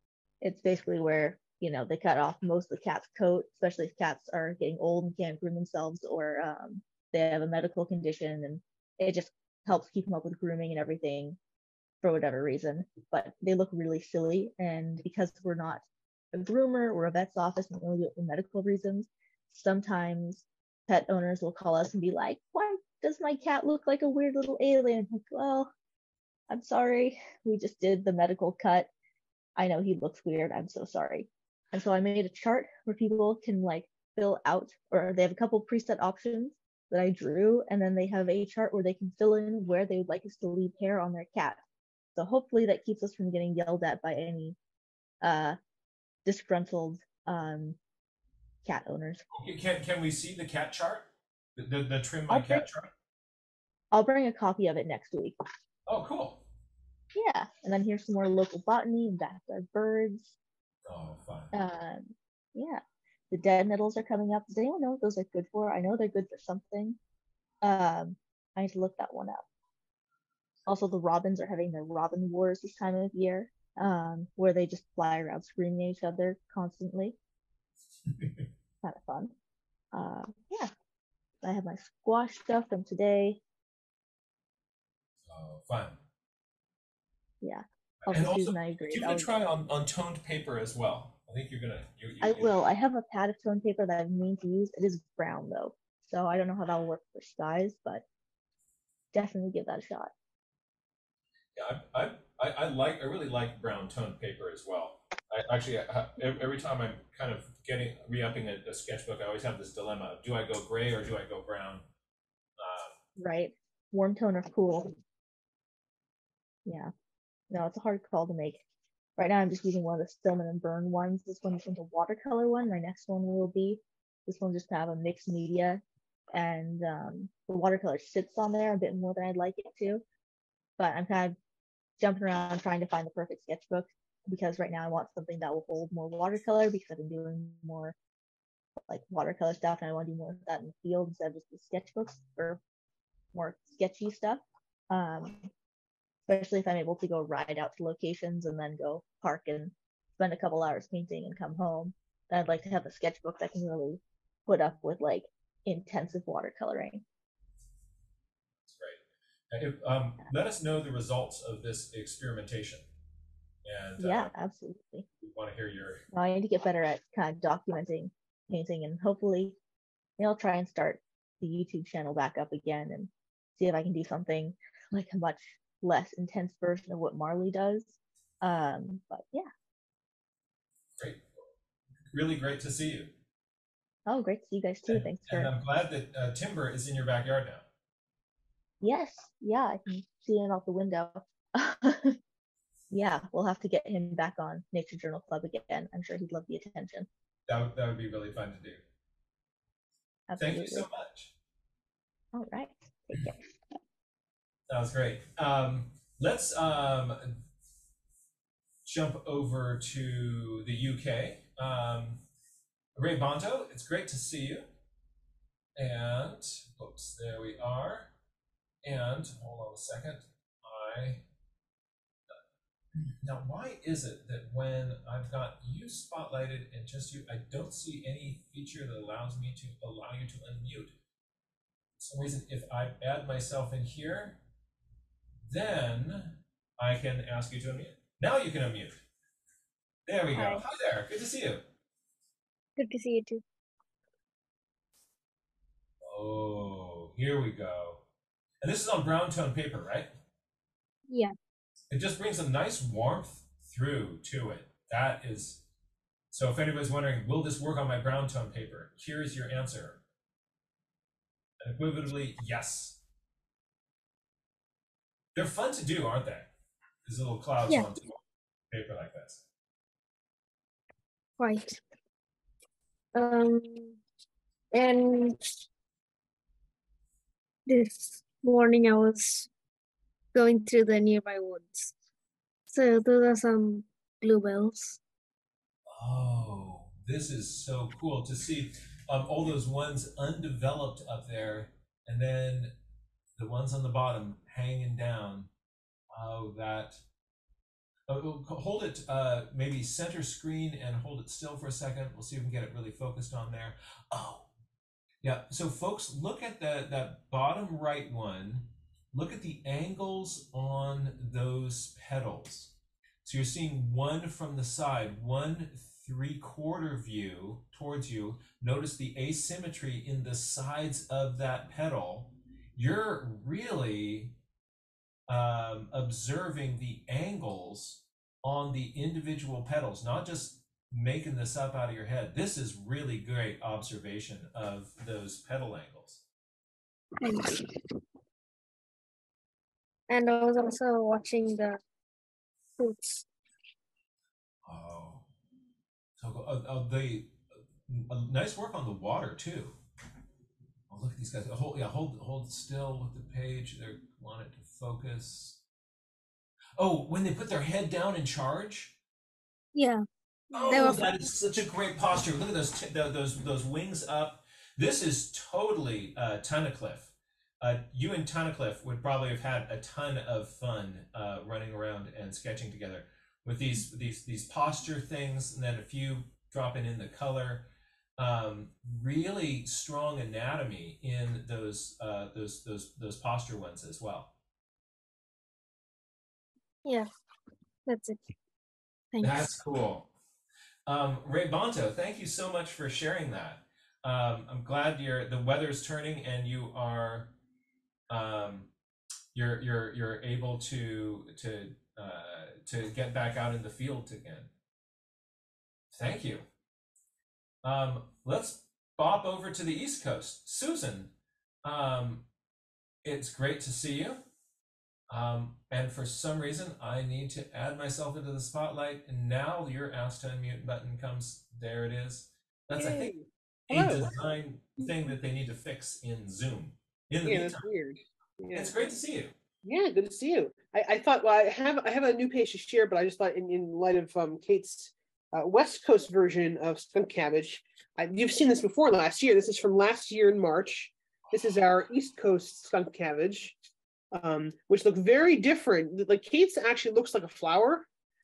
It's basically where you know they cut off most of the cat's coat, especially if cats are getting old and can't groom themselves, or um, they have a medical condition, and it just helps keep them up with grooming and everything for whatever reason. But they look really silly, and because we're not a groomer or a vet's office and only do it for medical reasons, sometimes pet owners will call us and be like, "Why does my cat look like a weird little alien?" Like, well, I'm sorry, we just did the medical cut. I know he looks weird. I'm so sorry. And so I made a chart where people can like fill out, or they have a couple preset options that I drew, and then they have a chart where they can fill in where they would like us to leave hair on their cat. So hopefully that keeps us from getting yelled at by any uh, disgruntled um, cat owners. Can, can we see the cat chart? The, the, trim my I'll cat bring-? I'll bring a copy of it next week. Oh, cool. Yeah, and then here's some more local botany backyard birds. Oh, fun. Um, yeah, the dead nettles are coming up. Does anyone know what those are good for? I know they're good for something. Um, I need to look that one up. Also, the robins are having their robin wars this time of year, um, where they just fly around screaming at each other constantly. kind of fun. Uh, yeah, I have my squash stuff from today. oh, fun. Yeah, And also, also, Susan and I agreed. give I it a try on, on toned paper as well. I think you're gonna. You, you, I will. I have a pad of toned paper that I've mean to use. It is brown though, so I don't know how that'll work for skies, but definitely give that a shot. Yeah, I, I, I, I like. I really like brown toned paper as well. I actually I, every, time I'm kind of getting re-upping a, a sketchbook, I always have this dilemma: do I go gray or do I go brown? Uh, Right. Warm tone or cool. Yeah. No, it's a hard call to make. Right now I'm just using one of the Stillman and Birn ones. This one one's into watercolor one. My next one will be this one just kind of a mixed media and um, the watercolor sits on there a bit more than I'd like it to. But I'm kind of jumping around trying to find the perfect sketchbook because right now I want something that will hold more watercolor because I've been doing more like watercolor stuff and I want to do more of that in the field instead of just the sketchbooks or more sketchy stuff. Um, especially if I'm able to go ride out to locations and then go park and spend a couple hours painting and come home. I'd like to have a sketchbook that can really put up with like intensive watercoloring. That's great. If, um, let us know the results of this experimentation, and Yeah, uh, absolutely. we want to hear your. Now I need to get better at kind of documenting painting and hopefully I'll try and start the YouTube channel back up again and see if I can do something like a much less intense version of what Marley does. Um, but yeah. Great. Really great to see you. Oh, great to see you guys too. And- Thanks And for I'm glad that uh, timber is in your backyard now. Yes, yeah, I can see him out the window. yeah, we'll have to get him back on Nature Journal Club again. I'm sure he'd love the attention. That would, that would be really fun to do. Absolutely. Thank you so much. All right. Take care. That was great. Um, let's um, jump over to the UK. Um, Ray Bonto, it's great to see you. And, oops, there we are. And, hold on a second. I, Hmm. now why is it that when I've got you spotlighted and just you, I don't see any feature that allows me to allow you to unmute? For some reason, if I add myself in here, then I can ask you to unmute. Now you can unmute. There we go. Hi. Hi there. Good to see you. Good to see you too. Oh, here we go. And this is on brown tone paper, right? Yeah. It just brings a nice warmth through to it. That is so if anybody's wondering, will this work on my brown tone paper? Here's your answer. Unequivocally, yes. They're fun to do, aren't they? These little clouds Yeah. on paper like this. Right. Um, and this morning I was going through the nearby woods. So those are some bluebells. Oh, this is so cool to see um, all those ones undeveloped up there, and then the ones on the bottom hanging down. Oh, that. Oh, oh, hold it, uh, maybe center screen and hold it still for a second. We'll see if we can get it really focused on there. Oh, yeah. So, folks, look at that that bottom right one. Look at the angles on those petals. So you're seeing one from the side, one three quarter view towards you. Notice the asymmetry in the sides of that petal. You're really um, observing the angles on the individual petals, not just making this up out of your head. This is really great observation of those petal angles. And I was also watching the fruits. Oh, so uh, uh, they uh, nice work on the water too. Oh, look at these guys. Hold, yeah, hold, hold still with the page. They want it to focus. Oh, when they put their head down in charge. Yeah. Oh, that is such a great posture. Look at those t- tho- those those wings up. This is totally uh, Tunnicliffe. Uh, you and Tunnicliffe would probably have had a ton of fun uh, running around and sketching together with these these these posture things, and then a few dropping in the color. Um, really strong anatomy in those uh, those those those posture ones as well. Yeah. That's it. Thanks. That's cool. Um, Ray Bonto, thank you so much for sharing that. Um, I'm glad you're the weather's turning and you are um, you're you're you're able to to uh, to get back out in the field again. Thank you. Um, let's bop over to the East Coast. Susan, um, it's great to see you. Um, and for some reason, I need to add myself into the spotlight. And now your ask to unmute button comes. There it is. That's, I think, a Hello. design thing that they need to fix in Zoom. In the Yeah, that's meantime, weird. Yeah. it's great to see you. Yeah, good to see you. I, I thought well, I have I have a new page to share, but I just thought in, in light of um, Kate's uh, West Coast version of skunk cabbage, I, you've seen this before last year. This is from last year in March. This is our East Coast skunk cabbage, um, which look very different. Like Kate's actually looks like a flower,